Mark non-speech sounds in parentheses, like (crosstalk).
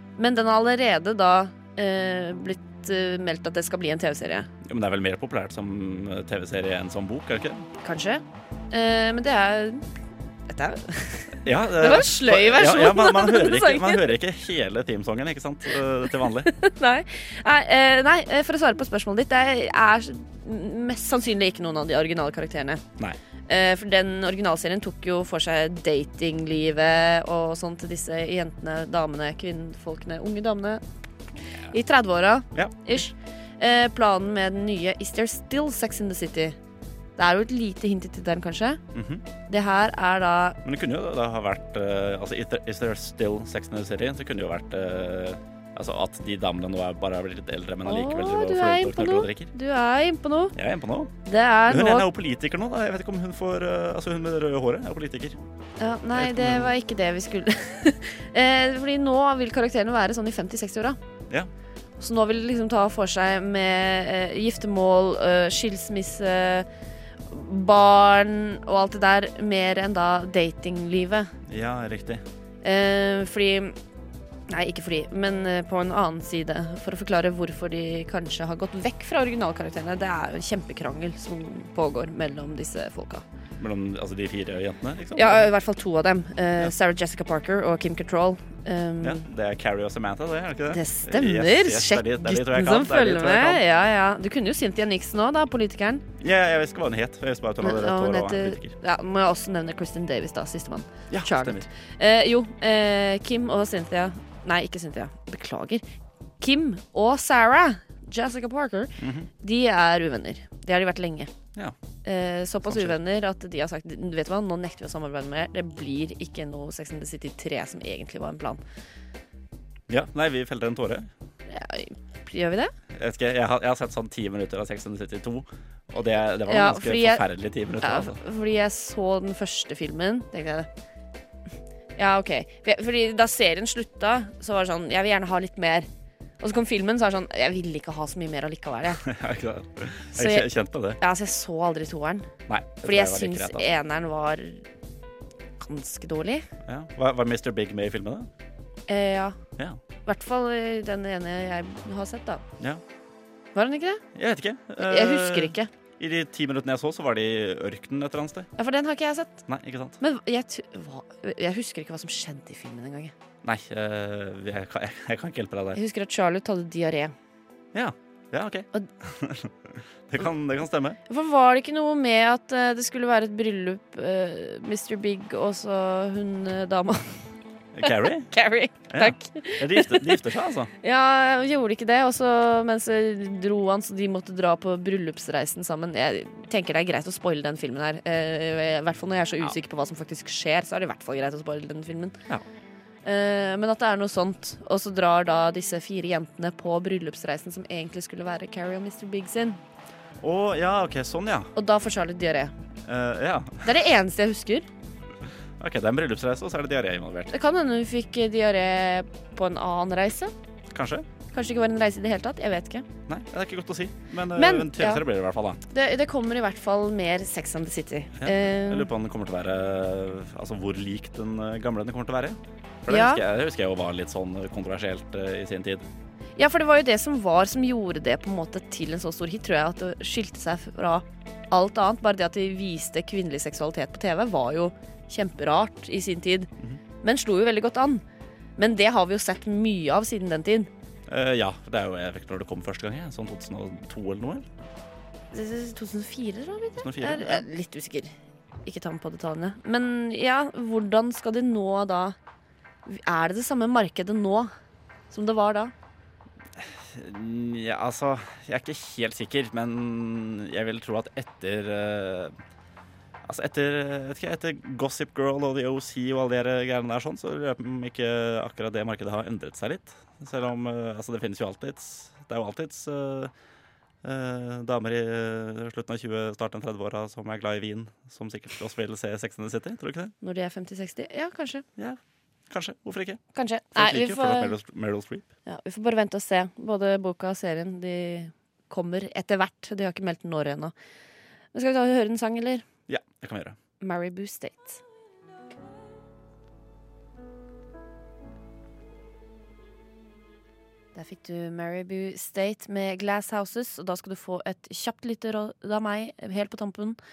men den har allerede da eh, blitt eh, meldt at det skal bli en TV-serie. Jo, Men det er vel mer populært som eh, TV-serie enn som bok, er det ikke? det? Kanskje. Eh, men det er Dette er Ja, eh, Det var en sløy versjon Ja, ja, man, man, av hører denne ikke, sangen. man hører ikke hele teamsongen, ikke sant? eh, Til vanlig. (laughs) Nei. Nei, eh, nei, eh, for å svare på spørsmålet ditt. Det er mest sannsynlig ikke noen av de originale karakterene. Nei. Eh, For den originalserien tok jo for seg datinglivet og sånn til disse jentene, damene, kvinnfolkene, unge damene i 30-åra Ja. ish. Eh, Planen med den nye Is There Still Sex in the City? Det er jo et lite hint i tittelen, kanskje. Mhm. Det her er da Men det kunne jo da ha vært eh, Altså, is there- Is There Still Sex in the City? Så kunne det jo vært eh, Altså at de damene nå er bare er blitt litt eldre, men allikevel Å, driver og du er flørter inne og på knuller noe. og drikker. Du er inne på noe. Jeg er inne på noe. Det er Hun ene nå er jo politiker nå, da. Jeg vet ikke om hun får eh, Altså hun med det røde håret er jo politiker. ja, Nei, Jeg vet ikke om det hun- var ikke det vi skulle. (laughs) eh, fordi nå vil karakterene være sånn i 50-60-åra. Ja. Så nå vil de liksom ta for seg med eh, giftermål, eh, skilsmisse, barn og alt det der, mer enn da datinglivet. Ja, riktig. Eh, fordi Nei, ikke fordi, men eh, på en annen side. For å forklare hvorfor de kanskje har gått vekk fra originalkarakterene. Det er jo en kjempekrangel som pågår mellom disse folka. Mellom altså, de fire jentene, liksom? Ja, øh, i hvert fall to av dem. Eh, Sarah Jessica Parker og Kim Cattrall. Um, Ja, det er Carrie og Samantha, det? er det ikke det? Det stemmer! Yes, yes, Sjekk det er de- det er de to jeg gutten kan. som Det er de følger to jeg med. kan. Ja, ja. Du kunne jo Cynthia Nixon òg, da. Politikeren. Ja, jeg vet ikke hva hun het. Jeg husker bare at hun hadde Ja, rødt hun hår og var heter- politiker. ja, må jeg også nevne Kristin Davis, da. Sistemann. Ja, Charlotte. stemmer. Eh, jo, eh, Kim og Cynthia Nei, ikke Cynthia. Beklager. Mhm. Kim og Sarah, Jessica Parker, de er uvenner. Det har de vært lenge. Ja. Eh, såpass Sånn skjer. uvenner at de har sagt Vet du hva, nå nekter vi å samarbeide med dere. Det blir ikke noe Sex and the City 3 som egentlig var en plan. Ja, nei, vi felte en tåre. Ja, gjør vi det? Jeg, vet ikke, jeg, har, jeg har sett sånn ti minutter av 672, og det, det var Ja, ganske fordi jeg- forferdelige ti minutter. Ja, Altså. (laughs) fordi jeg så den første filmen, tenkte jeg det. Ja, OK. For jeg- Fordi da serien slutta, så var det sånn Jeg vil gjerne ha litt mer. Og så kom filmen, så er det sånn Jeg ville ikke ha så mye mer allikevel, jeg. (laughs) Ja, ikke sant? Så jeg jeg- kj- kjente det. Ja, så jeg så aldri toeren. Nei, det tror Fordi jeg var like syns greit, altså. eneren var ganske dårlig. ja. var, var Mr. Big med i filmen, da? Eh, ja. Ja. I hvert fall eh, den ene jeg har sett, da. ja. Var den ikke det? Jeg vet ikke. Eh, Jeg husker ikke. I de ti minuttene jeg så, så var de i ørkenen et eller annet sted. Ja, For den har ikke jeg sett. Nei, ikke sant? Men jeg, tu- hva- jeg husker ikke hva som skjedde i filmen engang. jeg. Nei, eh, jeg, kan, jeg, jeg kan ikke hjelpe deg der. Jeg husker at Charlotte hadde diaré. Ja, ja OK. Og- (laughs) det, kan, det kan stemme. For var det ikke noe med at eh, det skulle være et bryllup, eh, Mr. Big og så hun eh, dama (laughs) Carrie? Carrie? Ja. (laughs) Takk. De gifter, de gifter seg, altså. Ja, jeg gjorde ikke det. Og så mens jeg dro han, så de måtte dra på bryllupsreisen sammen. Jeg tenker det er greit å spoile den filmen her. Eh, I hvert fall når jeg er så Ja. usikker på hva som faktisk skjer, så er det i hvert fall greit å spoile den filmen. Ja. Eh, men at det er noe sånt. Og så drar da disse fire jentene på bryllupsreisen som egentlig skulle være Carrie og Mr. Big sin. Å ja, OK. Sånn, ja. Og da får Charlotte diaré. Eh, ja. Det er det eneste jeg husker. OK, det er en bryllupsreise, og så er det diaré involvert. Det kan hende hun fikk eh, diaré på en annen reise. Kanskje? Kanskje det ikke var en reise i det hele tatt. Jeg vet ikke. Nei, det er ikke godt å si. Men, eh, Men, en TV-serie ja. blir det i hvert fall, da. Det, det kommer i hvert fall mer Sex and the City. Ja, Eh, Jeg lurer på om den kommer til å være Altså hvor lik den eh, gamle den kommer til å være. For det Ja. husker, jeg, det husker jeg jo var litt sånn kontroversielt eh, i sin tid. Ja, for det var jo det som var som gjorde det på en måte til en så stor hit, tror jeg. At det skilte seg fra alt annet. Bare det at de viste kvinnelig seksualitet på TV, var jo kjemperart i sin tid. Men slo jo veldig godt an. Men det har vi jo sett mye av siden den tid. Eh, ja, det er jo jeg vet ikke når det kom første gang, jeg. Sånn 2002 eller noe? eller? 2004, da? Litt, 2004? jeg er litt usikker. Ikke ta med på detaljene. Men ja, hvordan skal de nå da Er det det samme markedet nå som det var da? Ja, altså, jeg er ikke helt sikker, men jeg vil tro at etter eh, Altså etter, vet ikke, etter Gossip Girl og The OC og alle de her greiene der sånn, så lurer jeg på om ikke akkurat det markedet har endret seg litt. Selv om eh, altså det finnes jo alltids Det er jo alltids eh, eh, damer i eh, slutten av 20, starten av 30-åra som er glad i vin, som sikkert også vil se Sex and the City. Tror du ikke det? Når de er 50-60? Ja, kanskje. Ja, Kanskje. Hvorfor ikke? Kanskje. Folk liker jo fortsatt Meryl- Meryl Streep. Ja, Vi får bare vente og se. Både boka og serien de kommer etter hvert. De har ikke meldt når ennå. Men skal vi ta og høre en sang, eller? Ja, det kan vi gjøre. Mary Boo State. Der fikk du Mary Boo State med Glass Houses, og da skal du få et kjapt lite råd av meg helt på tampen.